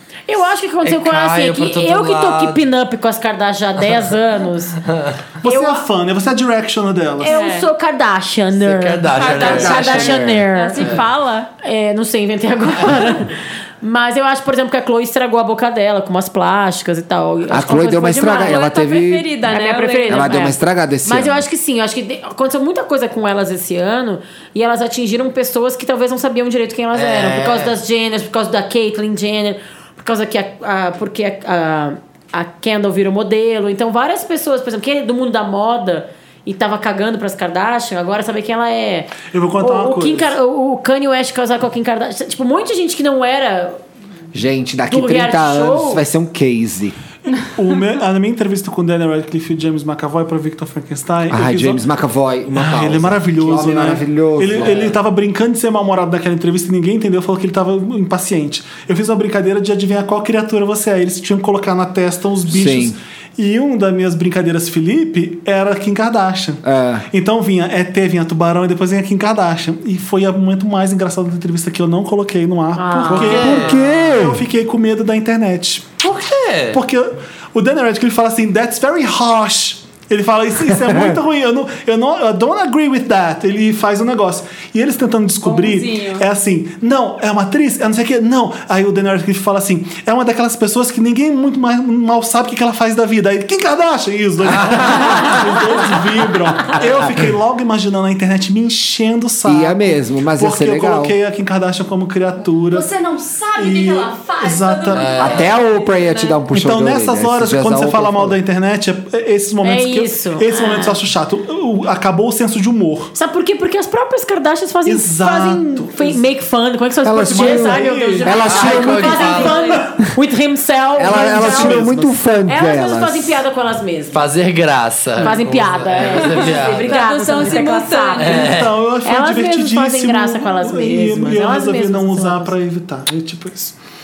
Eu acho que o que aconteceu É com ela assim, Caio é pra todo que eu que tô lado. É. keeping up com as Kardashian há 10 anos, Você é a fã, né? Você é a directioner delas. eu É. sou Kardashian. Você é Kardashian, né? Ela Kardashianer. se fala. assim, É, não sei, inventei agora. Mas eu acho, por exemplo, que a Chloe estragou a boca dela com umas plásticas e tal. Acho que Chloe foi deu uma demais. estragada. Ela Ela é tua teve- preferida, É a minha né? Eu lembro. preferida. Ela É. deu uma estragada esse Mas eu ano. acho que sim, eu acho que de- aconteceu muita coisa com elas esse ano e elas atingiram pessoas que talvez não sabiam direito quem elas É. eram. Por causa das Jenner, por causa da Caitlyn Jenner, por causa que a, a- porque a, a, a Kendall virou modelo. Então, várias pessoas, por exemplo, quem é do mundo da moda e tava cagando pras Kardashian, agora saber quem ela é. Eu vou contar o, uma o Kim coisa. Kar- o o Kanye West casar com a Kim Kardashian. Tipo, um monte de gente que não era. Gente, daqui Do 30 reality anos show? vai ser um case. O meu- a minha entrevista com o Daniel Radcliffe e James McAvoy pra Victor Frankenstein. eu Ah, fiz James McAvoy, uma um- Ah, pausa. ele é maravilhoso, Que homem né? maravilhoso. Ele, ele tava brincando de ser mal-humorado naquela entrevista e ninguém entendeu. Falou que ele tava impaciente. Eu fiz uma brincadeira de adivinhar qual criatura você é. Eles tinham que colocar na testa uns bichos. Sim. E um das minhas brincadeiras, Felipe, era Kim Kardashian. É. Então vinha ET, vinha Tubarão e depois vinha Kim Kardashian. E foi o momento mais engraçado da entrevista que eu não coloquei no ar. porque Por quê? eu fiquei com medo da internet. Por É. quê? Porque o Daniel Radcliffe fala assim, that's very harsh. Ele fala, isso, isso é muito ruim, eu não, eu não I don't agree with that. Ele faz um negócio. E eles tentando descobrir, Bonzinho. é assim, não, é uma atriz, é não sei o quê, não. Aí o Daniel Radcliffe fala assim, é uma daquelas pessoas que ninguém muito mais, mal sabe o que que ela faz da vida. Aí, quem Kardashian? E os dois, os dois vibram. Eu fiquei logo imaginando a internet me enchendo o saco. Ia é mesmo, mas ia Porque ser legal. eu coloquei a Kim Kardashian como criatura. Você não sabe o que, E- que ela faz. Exata- todo mundo É. Até a Oprah ia te dar um puxão Então, de nessas orelha. horas, Esses dias quando a você Oprah fala mal falou. da internet, é- é esses momentos É que eu- isso. esses momentos eu acho chato. O- o- Acabou o senso de humor. Sabe por quê? Porque as próprias Kardashians fazem. Exato. fazem fe- make fun. Como é que são os Elas um portugueses? tiram- Ai, meu Deus. elas Ai, tiram como muito- Fazem fun with himself. Ela, elas Então, tiram muito fã Elas mesmas delas. fazem piada com elas mesmas. Fazer graça. Fazem Vamos- piada. É, fazer piada. Obrigada, é Tradução Samantha simultânea. Classada. É. Então, eu achei Elas mesmas divertidíssimo. fazem graça com elas mesmas, E, eu elas resolvi mesmas não são usar elas. pra evitar. É tipo isso.